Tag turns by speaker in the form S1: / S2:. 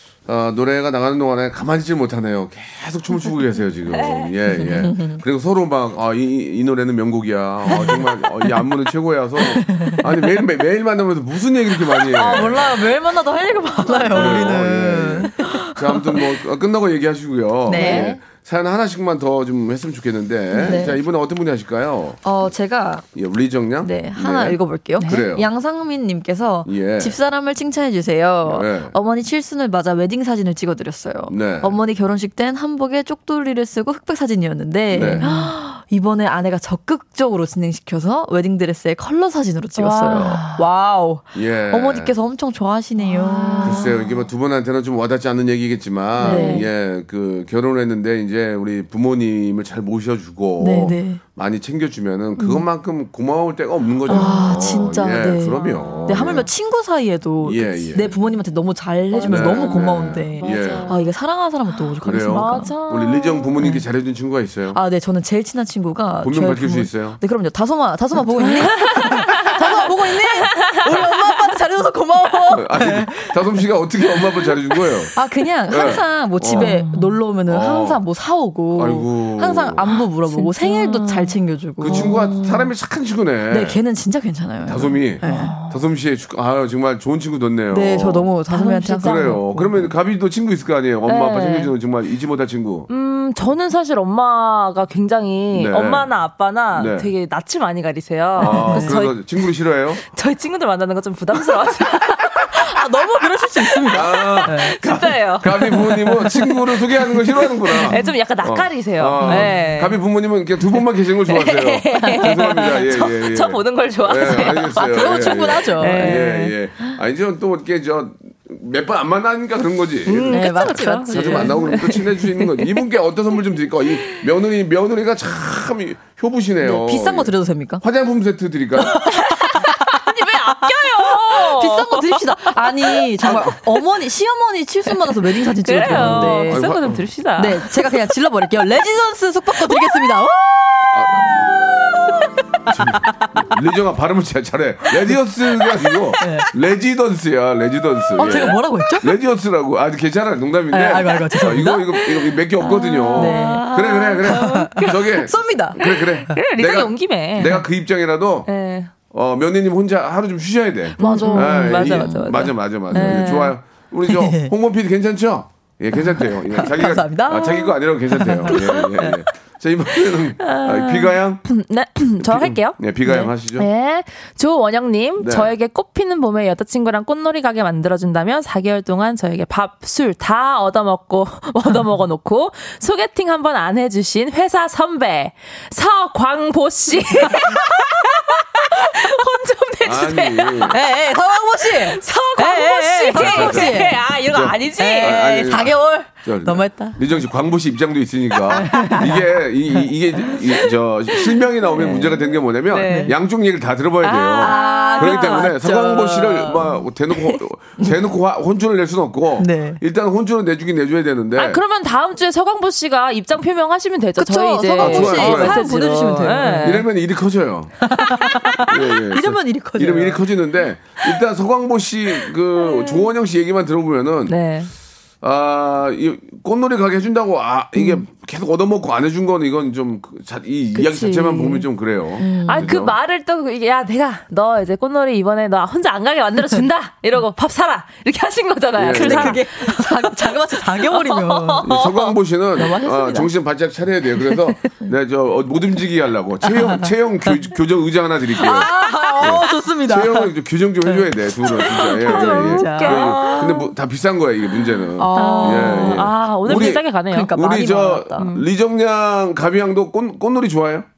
S1: 어, 노래가 나가는 동안에 가만히 있질 못하네요. 계속 춤을 추고 계세요, 지금.
S2: 네.
S1: 예, 예. 그리고 서로 막, 아, 이, 이 노래는 명곡이야. 아, 정말, 어, 이 안무는 최고야. 서로. 아니, 매일, 매, 매일 만나면서 무슨 얘기를 이렇게 많이 해.
S2: 아 몰라요. 매일 만나도 할 얘기가 많아요.
S1: 우리는. 예. 자, 아무튼 뭐, 어, 끝나고 얘기하시고요.
S2: 네.
S1: 예. 사연 하나씩만 더 좀 했으면 좋겠는데.
S2: 네.
S1: 자, 이번에 어떤 분이 하실까요?
S2: 어 제가
S1: 예, 리정량?
S2: 네 하나 읽어볼게요.
S1: 그래요.
S2: 양상민님께서
S1: 예.
S2: 집사람을 칭찬해 주세요.
S1: 네.
S2: 어머니 칠순을 맞아 웨딩 사진을 찍어드렸어요.
S1: 네.
S2: 어머니 결혼식 땐 한복에 쪽돌이를 쓰고 흑백 사진이었는데
S1: 네.
S2: 이번에 아내가 적극적으로 진행시켜서 웨딩 드레스에 컬러 사진으로 찍었어요. 와우.
S1: 예.
S2: 어머니께서 엄청 좋아하시네요.
S1: 글쎄요, 이게 뭐 두 분한테는 좀 와닿지 않는 얘기겠지만,
S2: 네.
S1: 예, 그 결혼을 했는데 이제 우리 부모님을 잘 모셔주고
S2: 네, 네.
S1: 많이 챙겨주면은 그것만큼 고마울 때가 없는 거죠.
S2: 아, 진짜.
S1: 예,
S2: 네.
S1: 그럼요.
S2: 네, 하물며 친구 사이에도
S1: 예, 예.
S2: 내 부모님한테 너무 잘 해주면
S1: 네,
S2: 너무 고마운데.
S1: 네. 예.
S2: 아, 이게 사랑하는 사람은 또
S1: 그래요.
S2: 오죽하겠습니까?
S1: 우리 리정 부모님께 잘해준 친구가 있어요.
S2: 아, 네, 저는 제일 친한 친구가.
S1: 본명
S2: 저희
S1: 밝힐 수
S2: 부모-
S1: 있어요?
S2: 네, 그럼요. 다솜아, 다솜아 보고 있니? 다솜아 보고 있니? 우리 엄마 아빠한테 잘해줘서 고마워.
S1: 아니, 다솜 씨가 어떻게 엄마 아빠 잘해준 거예요?
S2: 아, 그냥
S1: 네.
S2: 항상 뭐 집에 놀러 오면은 항상 뭐 사오고.
S1: 아이고.
S2: 항상 안부 물어보고 생일도 잘 챙겨주고.
S1: 그 친구가 사람이 착한 친구네.
S2: 네, 걔는 진짜 괜찮아요.
S3: 네.
S1: 다솜이, 다솜 씨의 축, 아 정말 좋은 친구 뒀네요.
S2: 네, 저 너무 다솜이한테 항상.
S1: 그래요. 그러면 가비도 친구 있을 거 아니에요? 엄마 아빠
S3: 네.
S1: 챙겨주는 정말 잊지 못할 친구.
S3: 음, 저는 사실 엄마가 굉장히
S1: 네.
S3: 엄마나 아빠나
S1: 네.
S3: 되게 낯을 많이 가리세요.
S1: 아,
S3: 그래서 네. 저희,
S1: 그래서 친구를 싫어해요?
S3: 저희 친구들 만나는 거 좀 부담스러워하세요. 아, 너무 그러실 수 있습니다.
S1: 아,
S3: 진짜예요.
S1: 가비 부모님은 친구를 소개하는 걸 싫어하는구나.
S3: 네, 좀 약간 낯가리세요.
S1: 아,
S3: 네.
S1: 가비 부모님은 그냥 두 분만 계시는 걸 좋아하세요. 죄송합니다. 예, 예, 예.
S3: 저 보는 걸 좋아하세요.
S1: 예, 알겠어요.
S2: 그거
S1: 예,
S2: 충분하죠.
S1: 예,
S3: 네.
S1: 예. 아, 이제는 또 이렇게 저, 몇 번 안 만나니까 그런 거지. 예.
S2: 네,
S3: 그쵸, 그쵸.
S2: 맞죠.
S1: 자주 만나고 그러면 또 친해지는 거지. 이분께 어떤 선물 좀 드릴까? 이 며느리, 며느리가 참 이- 효부시네요.
S2: 비싼 거 드려도 됩니까?
S1: 화장품 세트 드릴까요?
S2: 비싼 거 드립시다. 아니 정말 어머니 시어머니 칠순 받아서 웨딩 사진
S3: 그래요.
S2: 찍어드렸는데.
S3: 비싼 거좀 들읍시다.
S2: 네, 제가 그냥 질러버릴게요. 레지던스 숙박권 드리겠습니다. 와!
S1: 리정아 발음을 잘, 잘해. 레디언스가 아니고 레지던스야, 레지던스.
S2: 네. 어,
S1: 예.
S2: 제가 뭐라고 했죠?
S1: 레디언스라고 아 괜찮아 농담인데
S2: 아, 아이고, 아이고, 죄송합니다. 아, 네.
S1: 아, 이거 이거 이거 몇 개 없거든요 그래 그래 그래 저기
S2: 쏩니다.
S1: 그래 그래
S3: 그래, 네, 리정이 온 김에.
S1: 내가 그 입장이라도
S3: 네.
S1: 어 며느님 혼자 하루 좀 쉬셔야 돼
S3: 맞아.
S1: 아,
S3: 맞아,
S1: 이게-
S3: 맞아, 맞아.
S1: 맞아 맞아 맞아. 좋아요 우리 저 홍범 PD 괜찮죠 예 괜찮대요 예, 자기가
S2: 감사합니다.
S1: 아, 자기 거 아니라고 괜찮대요 예예예 자 이번에는 아, 비가양
S3: 네, 저 할게요.
S1: 예 비가양 하시죠
S3: 네. 조원영님,
S1: 네.
S3: 저에게 꽃 피는 봄에 여자친구랑 꽃놀이 가게 만들어준다면 4개월 동안 저에게 밥, 술 다 얻어먹고, 얻어먹어 놓고, 소개팅 한번 안 해주신 회사 선배, 서광보씨. 혼좀 내주세요.
S1: 아니
S2: 에, 에, 서광보 씨.
S3: 서광보씨.
S2: 에, 에, 서광보 씨.
S3: 아, 이런 거
S1: 저-
S3: 아니지?
S1: 에, 아니, 아니.
S2: 4개월.
S1: 저,
S2: 너무했다.
S1: 민정 씨 광보 씨 입장도 있으니까 이게 이, 이, 게저 실명이 나오면 문제가 되는 게 뭐냐면
S2: 네.
S1: 양쪽 얘기를 다 들어봐야 돼요.
S2: 아,
S1: 그렇기
S2: 그건
S1: 때문에
S2: 맞죠.
S1: 서광보 씨를 막 대놓고 대놓고 화- 혼쭐을 낼 수는 없고
S2: 네.
S1: 일단 혼쭐은 내주긴 내줘야 되는데
S3: 아 그러면 다음 주에 서광보 씨가 입장 표명하시면 되죠.
S2: 그쵸,
S3: 저희 이제 네.
S2: 서광보
S1: 씨 아, 좋아요, 좋아요.
S3: 사연
S2: 보내주시면 돼요.
S1: 이러면 일이 커져요. 예, 예.
S2: 네. 이러면 일이 커져요.
S1: 이러면 일이 커지는데 일단 서광보 씨
S2: 네.
S1: 그 조원영 씨 얘기만 들어보면은
S3: 네.
S1: 아, 이 꽃놀이 가게 해준다고, 아, 이게
S2: 음.
S1: 계속 얻어먹고 안 해준 건 이건 좀, 그 자, 이 이야기 자체만 보면 좀 그래요.
S2: 음.
S3: 아 그
S1: 그죠?
S3: 말을 또 이게 야 내가 너 이제 꽃놀이 이번에 너 혼자 안 가게 만들어 준다 이러고 밥 사라 이렇게 하신 거잖아요.
S1: 예.
S3: 밥
S1: 근데
S3: 사라.
S2: 그게 자- 자그마치 4개월이면
S1: 이 서광보 씨는
S2: 너무하셨습니다.
S1: 아, 정신 바짝 차려야 돼요. 그래서 내가 저못 움직이게 하려고 체형, 체형 교, 교정 의자 하나 드릴게요.
S2: 아, 어, 좋습니다. 아,
S1: 체형을 좀 교정 좀 해줘야 돼, 둘은. 진짜. 예, 예, 예.
S2: 진짜.
S1: 예, 예. 근데 뭐, 다 비싼 거야, 이게 문제는.
S2: 아.
S1: 예, 예.
S3: 아 오늘
S1: 우리-
S3: 비싸게 가네요.
S2: 그러니까 많이
S1: 우리 저
S2: 많았다.
S1: 리정양, 가비양도 꽃, 꽃놀이 좋아해요?